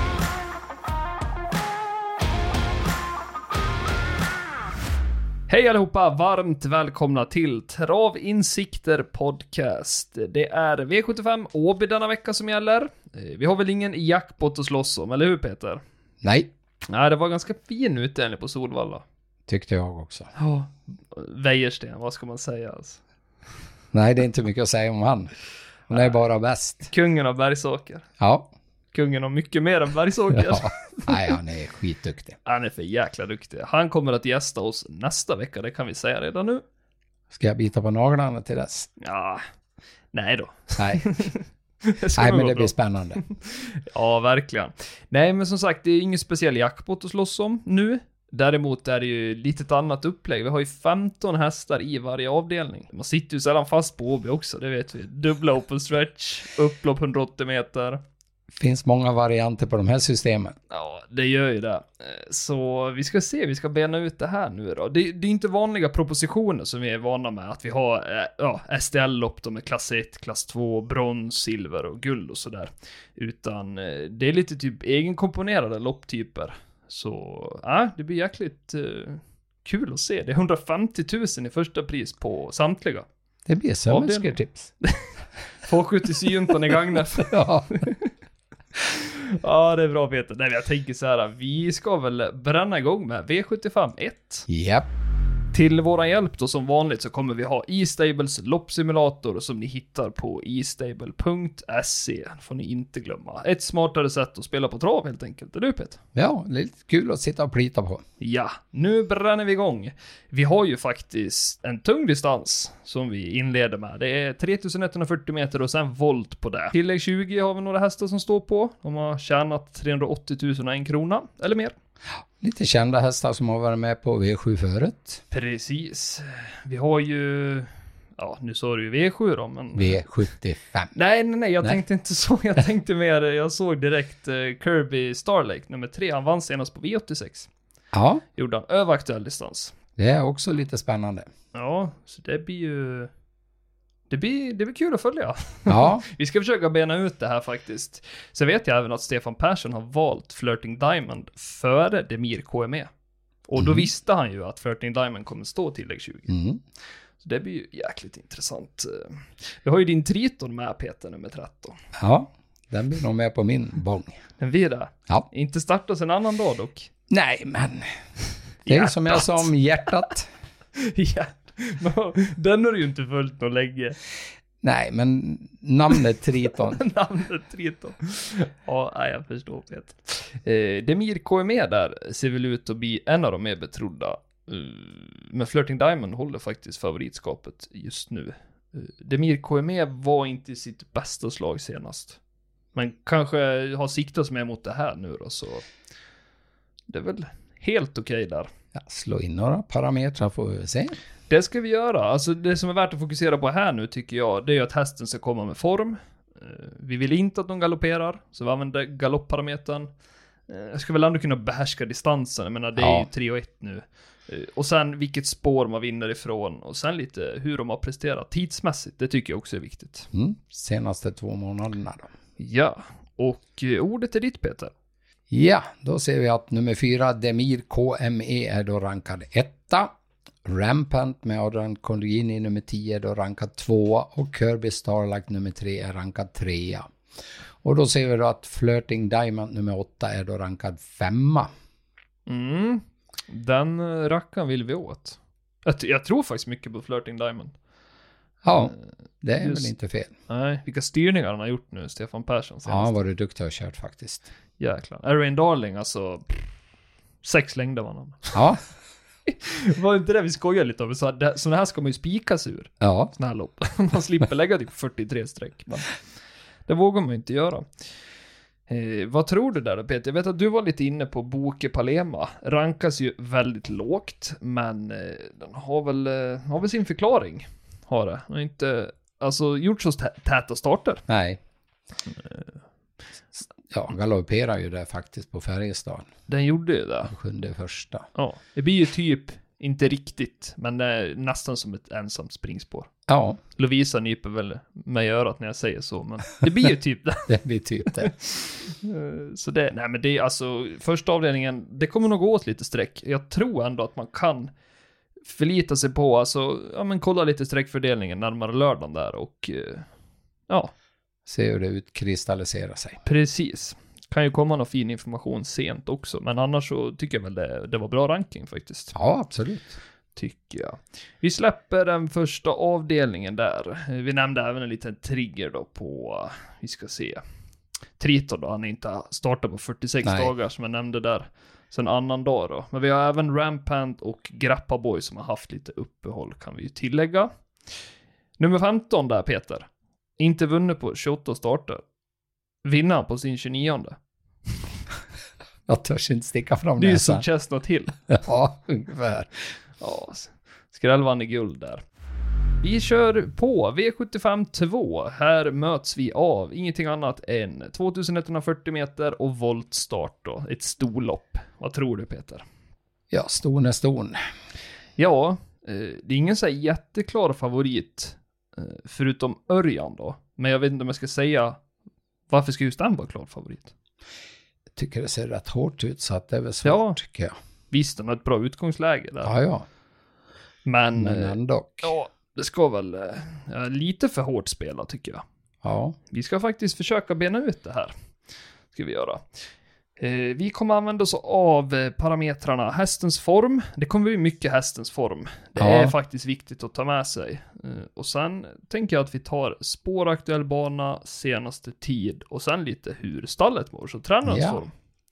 Hej allihopa! Varmt välkomna till Travinsikter Podcast. Det är V75 Åby denna vecka som gäller. Eh, Vi har väl ingen jackpot att slåss om, eller hur Peter? Nej, Nej, det var ganska fin utdelning på Solvalla. tyckte jag också. Ja. Wäjersten, vad ska man säga alltså? Nej, det är inte mycket att säga om han. Han är bara bäst. Kungen av Bergsåker. Ja. Kungen av mycket mer än Bergsåker. ja. Nej, han är skitduktig. Han är för jäkla duktig. Han kommer att gästa oss nästa vecka, det kan vi säga redan nu. Ska jag bita på naglarna till dess? Ja. Nej då. Nej, Det ska Nej nog men gå det bra. blir spännande. Ja, verkligen. Nej, men som sagt, det är ingen speciell jackpot att slåss om nu. Däremot är det ju lite ett annat upplägg. Vi har ju 15 hästar i varje avdelning. Man sitter ju sällan fast på Åby också, det vet vi. Dubbla open stretch, upplopp 180 meter. finns många varianter på de här systemen. Ja, det gör ju det. Eh, Så vi ska se, vi ska bena ut det här nu då. Det, det är inte vanliga propositioner som vi är vana med, att vi har eh, ja, STL-lopp då med klass 1, klass 2, brons, silver och guld och sådär. Utan eh, det är lite typ egenkomponerade lopptyper. Så, ja, det blir jäkligt eh, kul att se. Det är 150 000 i första pris på samtliga. Det blir sömmersketips. 270 syjuntan i Gagnef. Ja. Ja, det är bra Peter. Nej, men jag tänker så här. Vi ska väl bränna igång med V75 1. Japp. Till våran hjälp då som vanligt så kommer vi ha E-Stables loppsimulator som ni hittar på e e-stable.se. får ni inte glömma. Ett smartare sätt att spela på trav helt enkelt. Eller hur Peter? Ja, det är lite kul att sitta och plita på. Ja, nu bränner vi igång. Vi har ju faktiskt en tung distans som vi inleder med. Det är 3140 meter och sen volt på det. Tillägg 20 har vi några hästar som står på. De har tjänat 380 000 och en krona, eller mer. Lite kända hästar som har varit med på V7 förut. Precis. Vi har ju... Ja, nu sa du ju V7 då, men... V75. Nej, nej, nej, jag Nej. tänkte inte så. Jag tänkte mer, jag såg direkt eh, Kirby Starlake, nummer tre. Han vann senast på V86. Ja, Gjorde han, över aktuell distans. det är också lite spännande. Ja, så det blir ju... Det blir, det blir kul att följa. Ja, Vi ska försöka bena ut det här faktiskt. Sen vet jag även att Stefan Persson har valt Flirting Diamond före Demir KME. Och då Mm. visste han ju att Flirting Diamond kommer stå tillägg 20. mm. Så det blir ju jäkligt intressant. Eh, Vi har ju din Triton med Peter, nummer 13. ja, den blir nog med på min bång. Den vi är där. Ja. Inte startas en annan dag dock. Nej, men. Det är ju som jag sa om hjärtat. ja. Men Den har du ju inte följt någon länge. Nej, men namnet Triton. Namnet Triton. Ja, nej, jag förstår Peter. Eh, Demir KME där ser väl ut att bli en av de mer betrodda. Eh, Men Flirting Diamond håller faktiskt favoritskapet just nu. Eh, Demir KME var inte i sitt bästa slag senast. Men kanske har siktats mer mot det här nu då, så det är väl helt okej där. Ja, slå in några parametrar får vi se. Det ska vi göra. Alltså det som är värt att fokusera på här nu tycker jag, det är ju att hästen ska komma med form. Eh, Vi vill inte att de galopperar, så vi använder galoppparametern. Eh, Jag ska väl ändå kunna behärska distansen, jag menar det är Ja. ju 3 och 1 nu. Eh, Och sen vilket spår man vinner ifrån och sen lite hur de har presterat tidsmässigt, det tycker jag också är viktigt. Mm. Senaste två månaderna då. Ja, och eh, ordet är ditt Peter. Ja, då ser vi att nummer fyra, Demir KME, är då rankad etta. Rampant med Adrian Colgjini nummer 10 är då rankad tvåa och Kirby Starlight nummer tre är rankad trea. Och då ser vi då att Flirting Diamond nummer åtta är då rankad femma. Mm. Den eh, rackaren vill vi åt. Jag, t- jag tror faktiskt mycket på Flirting Diamond. Ja, det är Just. väl inte fel. Nej, vilka styrningar han har gjort nu, Stefan Persson Ja, senast. han var du duktig och kört faktiskt. Jäklar. Arain Darling alltså. Sex längder var han. Ja, Var det inte det vi skojade lite om? Så det, såna här ska man ju spikas ur. ja. Såna här lopp. Man slipper lägga typ 43 streck. Men det vågar man ju inte göra. Eh, vad tror du där då Peter? Jag vet att du var lite inne på Boke Palema. Rankas ju väldigt lågt, men eh, den har väl, eh, har väl sin förklaring. Har det. Den har inte, alltså gjort så tä- täta starter. Nej. Ja, galopperar ju där faktiskt på Färjestad. Den gjorde ju det. Sjunde första. Ja, det blir ju typ Inte riktigt, men eh, nästan som ett ensamt springspår. Ja, Lovisa nyper väl mig i örat när jag säger så, men det blir ju typ det. det blir typ det. Eh, Så det, nej men det är alltså, första avdelningen, det kommer nog gå åt lite streck. Jag tror ändå att man kan förlita sig på, alltså, ja men kolla lite streckfördelningen närmare lördagen där och, eh, ja, Se hur det utkristalliserar sig. precis. Kan ju komma någon fin information sent också, men annars så tycker jag väl det, det var bra ranking faktiskt. Ja, absolut. tycker jag. Vi släpper den första avdelningen där. Eh, Vi nämnde även en liten trigger då på, eh, vi ska se, Triton då, han är inte startat på 46 Nej. dagar som jag nämnde där. Sen annan dag då. Men vi har även Rampant och Grappa Boy som har haft lite uppehåll kan vi ju tillägga. Nummer 15 där Peter. Inte vunnit på 28 starter. Vinnaren på sin 29. Jag törs inte sticka fram Det är ju näsan. som Chestnut Hill. Ja, ungefär. Ja, skrällvann i guld där. Vi kör på V75 2. Här möts vi av ingenting annat än 2140 meter och voltstart då. Ett storlopp. Vad tror du Peter? Ja, ston är ston. Ja, eh, det är ingen så här jätteklar favorit eh, förutom Örjan då. Men jag vet inte om jag ska säga varför ska just den vara klar favorit? Jag tycker det ser rätt hårt ut så att det är väl svårt Ja. tycker jag. Visst, den har ett bra utgångsläge där. Ja, Mm. ja. men Men eh, ändå. ja, det ska väl eh, ja, lite för hårt spela tycker jag. Ja. Vi ska faktiskt försöka bena ut det här. Ska vi göra. Eh, vi kommer använda oss av eh, parametrarna hästens form. Det kommer bli mycket hästens form. Det Ja. är faktiskt viktigt att ta med sig. Eh, och sen tänker jag att vi tar spåraktuell bana, senaste tid och sen lite hur stallet mår, så tränarens Ja. form.